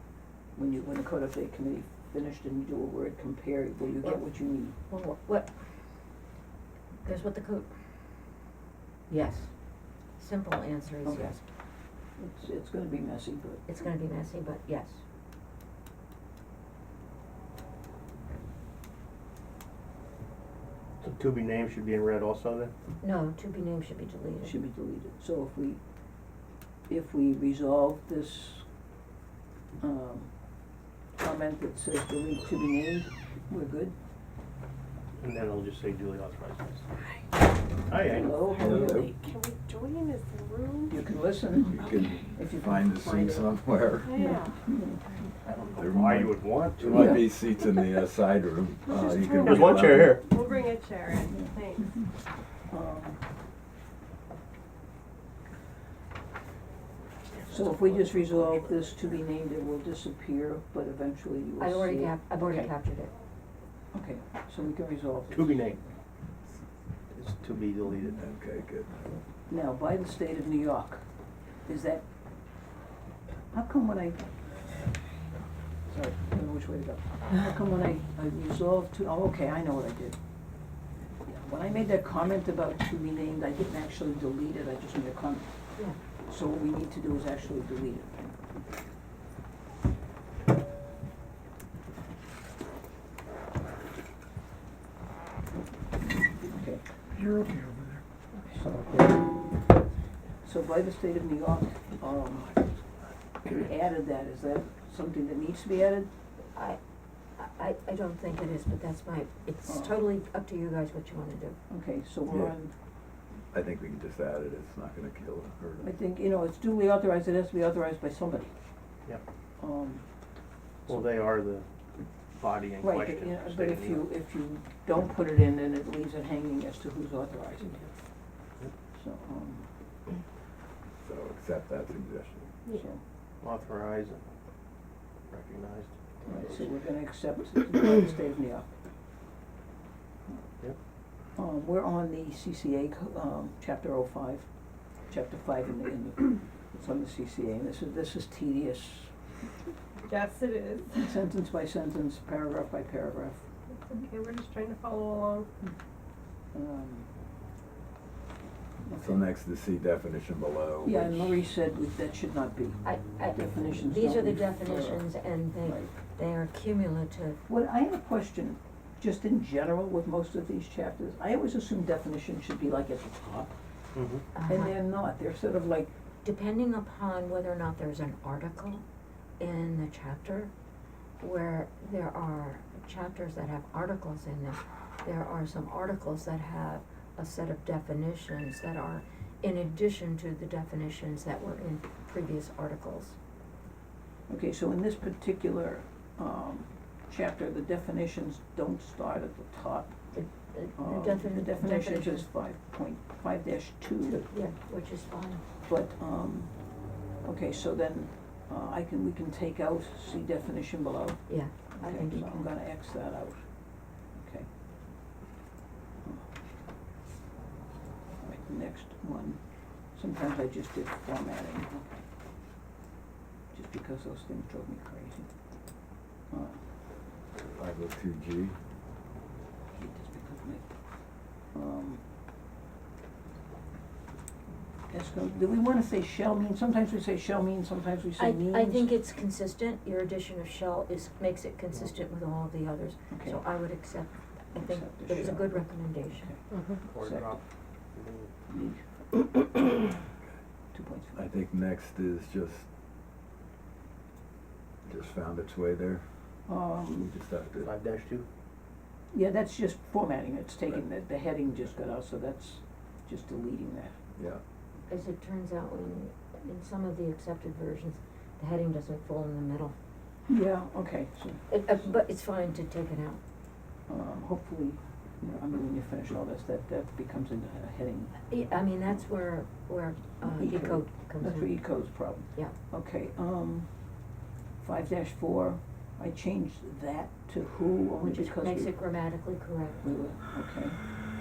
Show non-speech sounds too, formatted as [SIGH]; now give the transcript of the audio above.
when you, when the code update committee finished and you do a word compare, will you get what you need? Well, what, what, here's what the code, Yes, simple answer is Okay. yes. It's, it's gonna be messy, but. It's gonna be messy, but yes. The to be named should be in red also then? No, to be named should be deleted. Should be deleted. So if we, if we resolve this, um, comment that says delete to be named, we're good? And then it'll just say duly authorized. Hi, Ann. Hello, how are Hello. you? Wait, can we join this You room? can listen. You can If you can find the seat find it. somewhere. [LAUGHS] Yeah. I don't There know why might- you would want There to. might be seats in the uh, side room. Let's Uh, just you turn can it There's one chair here. We'll bring a chair in, thanks. Um, So if we just resolve this to be named, it will disappear, but eventually you will see. I've already it. cap, I've already Okay. captured it. Okay, so we can resolve this. To be named. It's to be deleted. Okay, good. Now, by the state of New York, is that, how come when I, sorry, I don't know which way to go. How come when I, I resolved to, oh, okay, I know what I did. Yeah, When I made that comment about to be named, I didn't actually delete it, I just made a comment. Yeah. So what we need to do is actually delete it. Okay. You're okay over there. So by the state of New York, um, added that, is that something that needs to be added? I, I, I don't think it is, but that's my, it's Oh. totally up to you guys what you wanna do. Okay, so we're Yeah. on, I think we can just add it. It's not gonna kill it hurt I it. think, you know, it's duly authorized, it has to be authorized by somebody. Yep. Um, Well, they are the body in right, but, question. you know, state but of if New you, York. if you don't put it in, then it leaves it hanging as to who's authorizing it. Yep. So, um, So accept that suggestion. so, Authorized and recognized. right, so we're gonna accept it by the state of New York. Yep. Um, we're on the CCA, co- um, chapter oh five, chapter five in the, in the, it's on the CCA, and this is, this is tedious. Yes, it is. Sentence by sentence, paragraph by paragraph, Okay, we're just trying to follow along. um. So okay. next, the C definition below, Yeah, and which- Marie said we- that should not be, I, I, Mm, Definitions these don't are the need to be- definitions and they, right. they are cumulative. What, I have a question, just in general with most of these chapters, I always assume definitions should be like at the top, Mhm. Uh-huh. and they're not, they're sort of like, depending upon whether or not there's an article in the chapter, where there are chapters that have articles in them, there are some articles that have a set of definitions that are in addition to the definitions that were in previous articles. okay, so in this particular, um, chapter, the definitions don't start at the top. The- Um, The defin- the definition definition- is five point, five dash two, Yeah, which is fine. but, um, okay, so then, uh, I can, we can take out C definition below. Yeah, I Okay, think you so I'm can. gonna X that out, okay. All right, the next one, sometimes I just did formatting, okay. Just because those things drove me crazy. Uh, five oh two G. hate this because my, um. That's gonna, do we wanna say shall mean, sometimes we say shall mean, sometimes we say I, means. I think it's consistent, your addition of shell is, makes it consistent with all of the others, Okay. so I would accept, I think Accept the it was a shell. good recommendation. Or Second. drop. uh, [COUGHS] Need. Two points. I think next is just, just found its way there. We Um, just have to, Five dash two. yeah, that's just formatting, it's taking, the, the heading just got out, so that's just deleting that. yeah. As it turns out, when, in some of the accepted versions, the heading doesn't fall in the middle. Yeah, okay, so, It, uh, but it's fine to take it out. um, hopefully, you know, I mean, when you finish all this, that, that becomes a, a heading. I, I mean, that's where, where, uh, Eco. decode comes in. That's where ECO's problem. Yeah. Okay, um, five dash four, I changed that to who only Which is, because we. makes it grammatically correct. We were, okay,